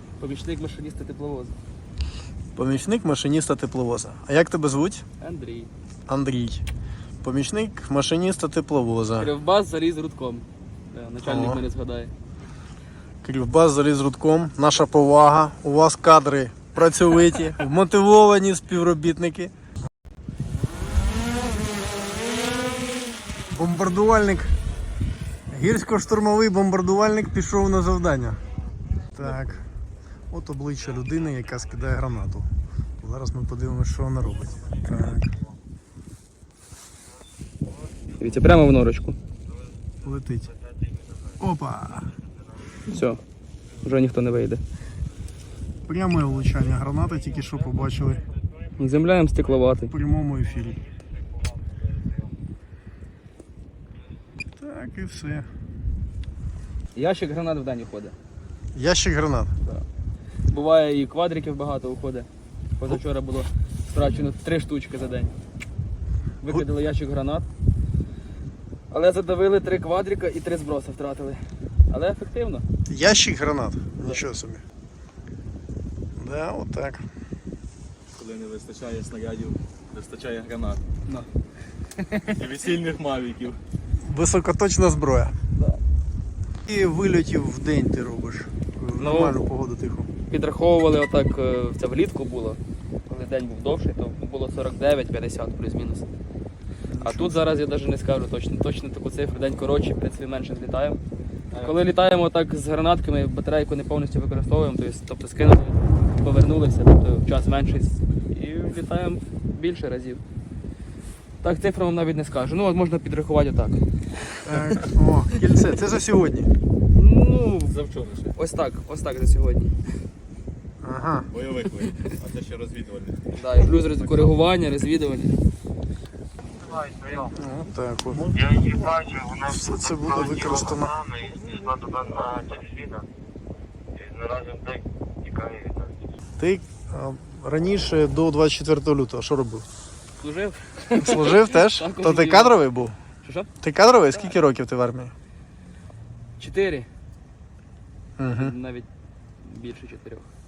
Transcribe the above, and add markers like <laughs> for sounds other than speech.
Помічник машиніста тепловоза. Помічник машиніста тепловоза. А як тебе звуть? Андрій. Андрій. Помічник машиніста тепловоза. Кривбас заліз рудком. Да, начальник О. мене згадає. Кривбас заліз рудком. Наша повага. У вас кадри працьовиті, <laughs> вмотивовані співробітники. Бомбардувальник. Гірсько-штурмовий бомбардувальник пішов на завдання. Так. От обличчя людини, яка скидає гранату. Зараз ми подивимося, що вона робить. Так. Дивіться, прямо в норочку. Летить. Опа! Все. Вже ніхто не вийде. Пряме влучання гранати тільки що побачили Земля їм стекловатий. в прямому ефірі. Так і все. Ящик гранат в день уходить. Ящик гранат. Буває і квадриків багато уходить. Позавчора було страчено три штучки за день. Викидали ящик гранат. Але задавили три квадрика і три зброси втратили. Але ефективно. Ящик гранат. Нічого собі. Да, отак. Коли не вистачає снарядів, вистачає гранат. Ну. І весільних мавіків. Високоточна зброя. Да. І вильотів в день ти робиш. В Ну, нормальну погоду тихо. Підраховували отак, е, це влітку було, коли день був довший, то було 49-50 плюс-мінус. А тут зараз я навіть не скажу точно, точно таку цифру, день коротший, в принципі, менше злітаємо. Коли літаємо так з гранатками, батарейку не повністю використовуємо, тобто скинули, повернулися, тобто час менший і літаємо більше разів. Так, цифру вам навіть не скажу. Ну, от можна підрахувати отак. Так, о, кільце. Це за сьогодні. Ну, Завчора ще. ось так, ось так за сьогодні. Ага. Бойовик вийде, а це ще розвідувальний. Да, і плюс роз- коригування, розвідування. Так от. Я її бачу, вона Все це буде використано. і пішла до на телевізор. І наразі так тікає від нас. Ти раніше до 24 лютого що робив? Служив? Служив теж? То ти кадровий був? Що що? Ти кадровий? Скільки років ти в армії? Чотири. Угу. Навіть більше чотирьох.